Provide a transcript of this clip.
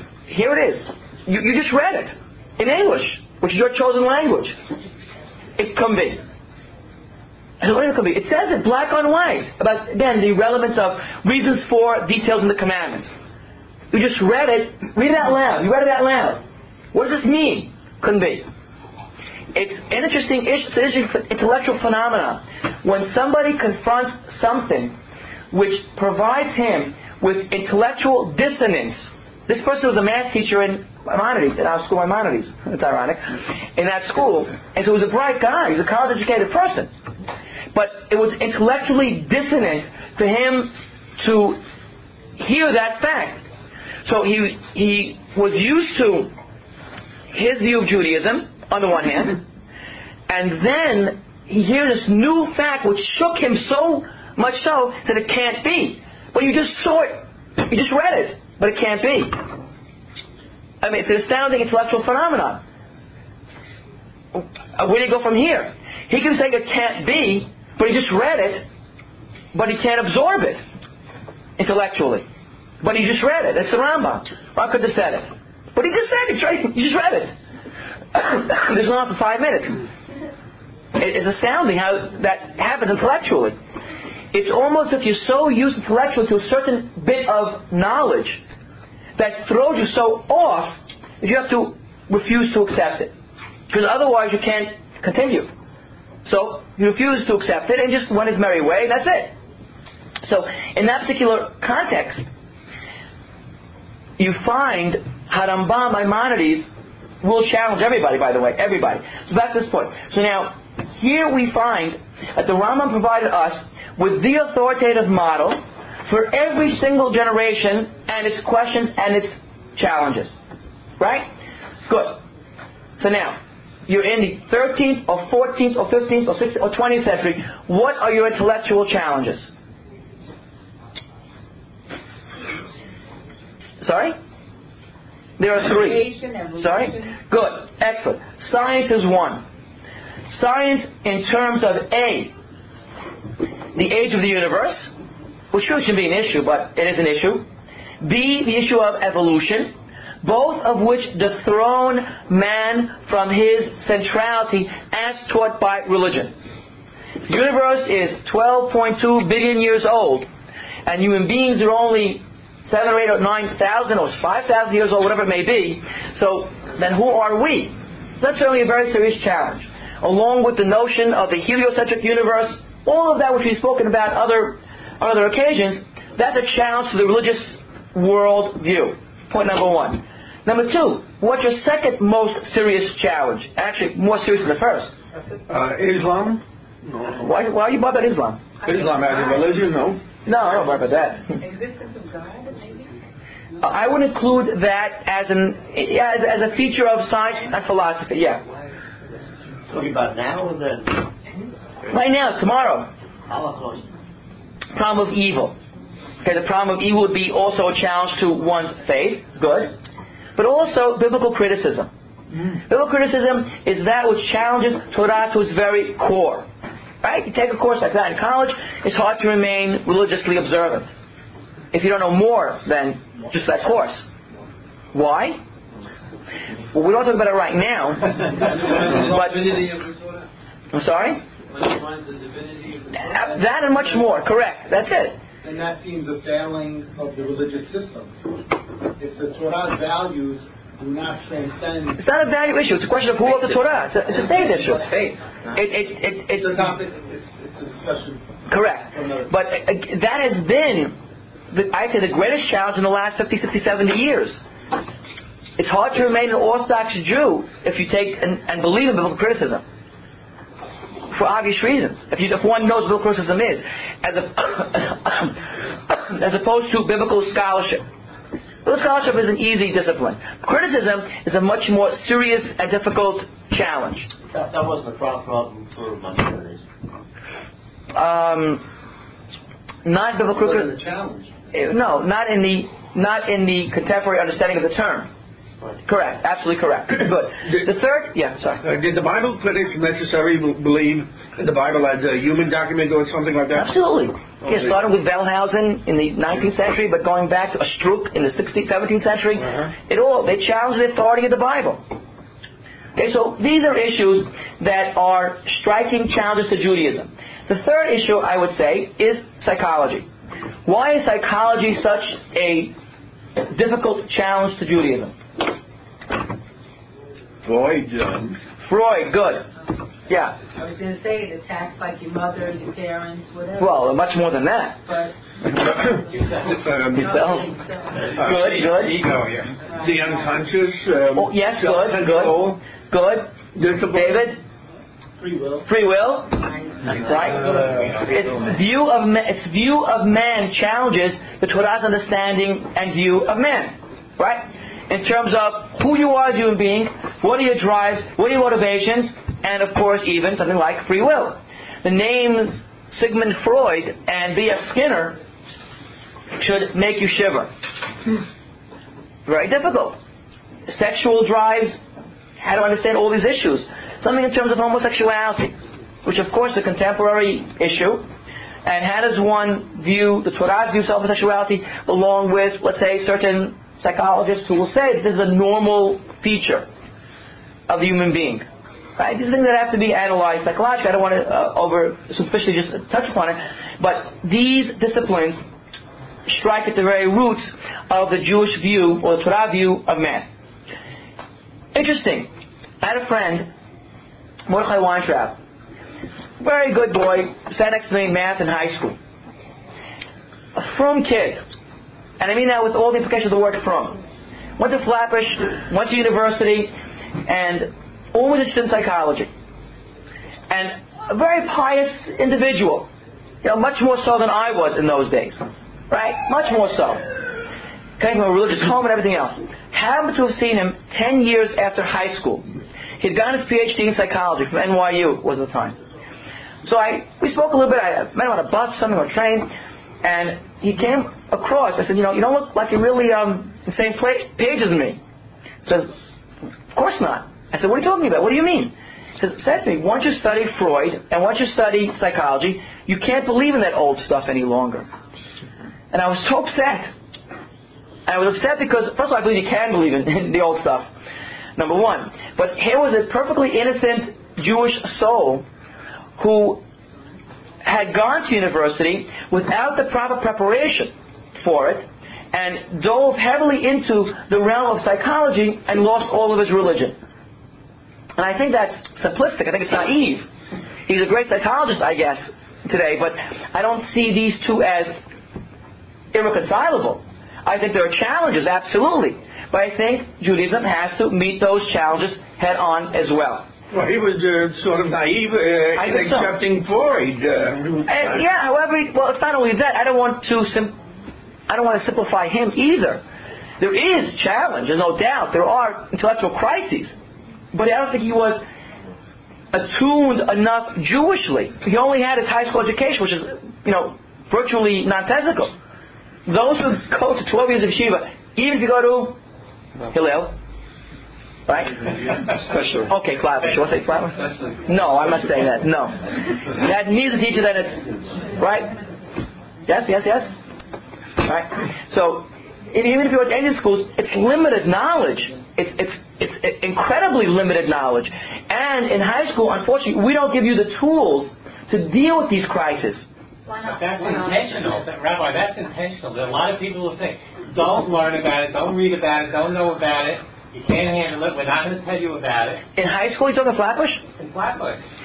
here it is. You, you just read it in English, which is your chosen language. It can be. It says it black on white about, again, the relevance of reasons for details in the commandments. You just read it. Read it out loud. You read it out loud. What does this mean? Couldn't be. It's an interesting, it's an interesting intellectual phenomenon. When somebody confronts something which provides him with intellectual dissonance, this person was a math teacher in Maimonides, in our school Maimonides. It's ironic. In that school. And so he was a bright guy. He was a college educated person. But it was intellectually dissonant to him to hear that fact. So he, he was used to his view of Judaism, on the one hand, and then he hears this new fact which shook him so much so that it can't be. But you just saw it, you just read it, but it can't be. I mean, it's an astounding intellectual phenomenon. Uh, Where do you go from here? He can say it can't be, but he just read it, but he can't absorb it intellectually. But he just read it. It's the Rambam. Ram could have said it. But he just said it? You just read it. Went on for five minutes. It's astounding how that happens intellectually. It's almost if you're so used intellectually to a certain bit of knowledge that throws you so off that you have to refuse to accept it. Because otherwise you can't continue. So you refuse to accept it and just went his merry way, that's it. So in that particular context, you find Harambam Maimonides will challenge everybody, by the way, everybody. So that's this point. So now, here we find that the Rambam provided us with the authoritative model for every single generation and its questions and its challenges. Right? Good. So now, you're in the 13th or 14th or 15th or 16th or 20th century. What are your intellectual challenges? Sorry? There are three. Sorry? Good. Excellent. Science is one. Science in terms of A, the age of the universe, which really shouldn't be an issue, but it is an issue. B, the issue of evolution, both of which dethrone man from his centrality as taught by religion. The universe is 12.2 billion years old, and human beings are only seven or eight or nine thousand or five thousand years old, whatever it may be. So then who are we? That's certainly a very serious challenge. Along with the notion of the heliocentric universe, all of that which we've spoken about other, on other occasions, that's a challenge to the religious world view. Point number one. Number two, what's your second most serious challenge? Actually, more serious than the first. Uh, Islam? Why, why are you bothered about Islam? Islam as a religion? No. No, I don't worry about that. Existence of God, maybe? I would include that as an as, as a feature of science and philosophy. Yeah. Talking about now or then? Right now, tomorrow. Holocaust. Problem of evil. Okay, the problem of evil would be also a challenge to one's faith. Good. But also biblical criticism. Mm. Biblical criticism is that which challenges Torah to its very core. Right? You take a course like that in college, it's hard to remain religiously observant if you don't know more than just that course. Why? Well, we don't talk about it right now. but divinity of the Torah. I'm sorry. When it finds the divinity of the Torah. That and much more. Correct. That's it. And that seems a failing of the religious system. If the Torah's values do not transcend It's not a value issue. It's a question of who wrote the Torah. It's a, it's a faith issue. Faith. It, it, it, it, the topic, it's, it's a discussion. correct. But uh, that has been, the, I'd say, the greatest challenge in the last 50, 60, 70 years. It's hard to remain an Orthodox Jew if you take and, and believe in biblical criticism. For obvious reasons. If, you, if one knows what biblical criticism is, as, a, as opposed to biblical scholarship. Biblical scholarship is an easy discipline. Criticism is a much more serious and difficult challenge. That, that wasn't a problem for Maimonides. Um, not biblical criticism. Uh, No, not in the not in the contemporary understanding of the term. Correct. Absolutely correct. Good. The third, yeah, sorry. Uh, did the Bible critics necessarily believe in the Bible as a human document or something like that? Absolutely. Yeah, Okay. starting with Wellhausen in the 19th century, but going back to a Stroop in the 16th, 17th century, Uh-huh. it all they challenged the authority of the Bible. Okay, so these are issues that are striking challenges to Judaism. The third issue, I would say, is psychology. Why is psychology such a difficult challenge to Judaism? Freud. Um, Freud, good. Yeah. I was going to say it attacks like your mother, your parents, whatever. Well, much more than that. but um, Yourself. uh, Good, good. Ego here. the unconscious. Um, Oh, yes, good, self-control, Good. Discipline. David, Free will. free will. Right? Its view of ma- its view of man challenges the Torah's understanding and view of man. Right? In terms of who you are as a human being, what are your drives, what are your motivations, and of course even something like free will. The names Sigmund Freud and B.F. Skinner should make you shiver. Very difficult. Sexual drives, how to understand all these issues. Something in terms of homosexuality, which of course is a contemporary issue. And how does one view the Torah's view of homosexuality along with, let's say, certain psychologists who will say this is a normal feature of the human being. Right? These things that have to be analyzed psychologically. I don't want to uh, over superficially just touch upon it, but these disciplines strike at the very roots of the Jewish view or the Torah view of man. Interesting. I had a friend, Mordechai Weintraub, very good boy, sat next to me in math in high school. A frum kid. And I mean that with all the implications of the word frum. Went to Flatbush, went to university, and always interested in psychology. And a very pious individual. You know, much more so than I was in those days. Right? Much more so. Came from a religious home and everything else. Happened to have seen him 10 years after high school. He'd gotten his PhD in psychology from NYU was the time. So I, we spoke a little bit. I met him on a bus, something, or a train, and he came across. I said, you know, you don't look like you're really um, the same page as me. He says, of course not. I said, what are you talking about? What do you mean? He says, said to me, once you study Freud and once you study psychology, you can't believe in that old stuff any longer. And I was so upset. I was upset because, first of all, I believe you can believe in, in the old stuff. Number one. But here was a perfectly innocent Jewish soul who had gone to university without the proper preparation for it and dove heavily into the realm of psychology and lost all of his religion. And I think that's simplistic. I think it's naive. He's a great psychologist, I guess, today, but I don't see these two as irreconcilable. I think there are challenges, absolutely. But I think Judaism has to meet those challenges head on as well. well, he was uh, sort of naive uh, in think so. accepting Freud. Uh, And yeah, however, well, it's not only that. I don't want to sim- I don't want to simplify him either. There is challenge, there's no doubt. There are intellectual crises, but I don't think he was attuned enough Jewishly. He only had his high school education, which is, you know, virtually nonsensical. those who go to 12 years of yeshiva, even if you go to Hillel, right? Especially. Okay, flower. Should I say flower? No, I'm not saying that. No. That needs a teacher, then it's right. Yes, yes, yes. Right. So even if you go to any schools, it's limited knowledge. It's, it's, it's incredibly limited knowledge. And in high school, unfortunately, we don't give you the tools to deal with these crises. But that's intentional. That, Rabbi, that's intentional. There are a lot of people will think, don't learn about it, don't read about it, don't know about it. You can't handle it. We're not going to tell you about it. In high school, you talking Flatbush? In Flatbush.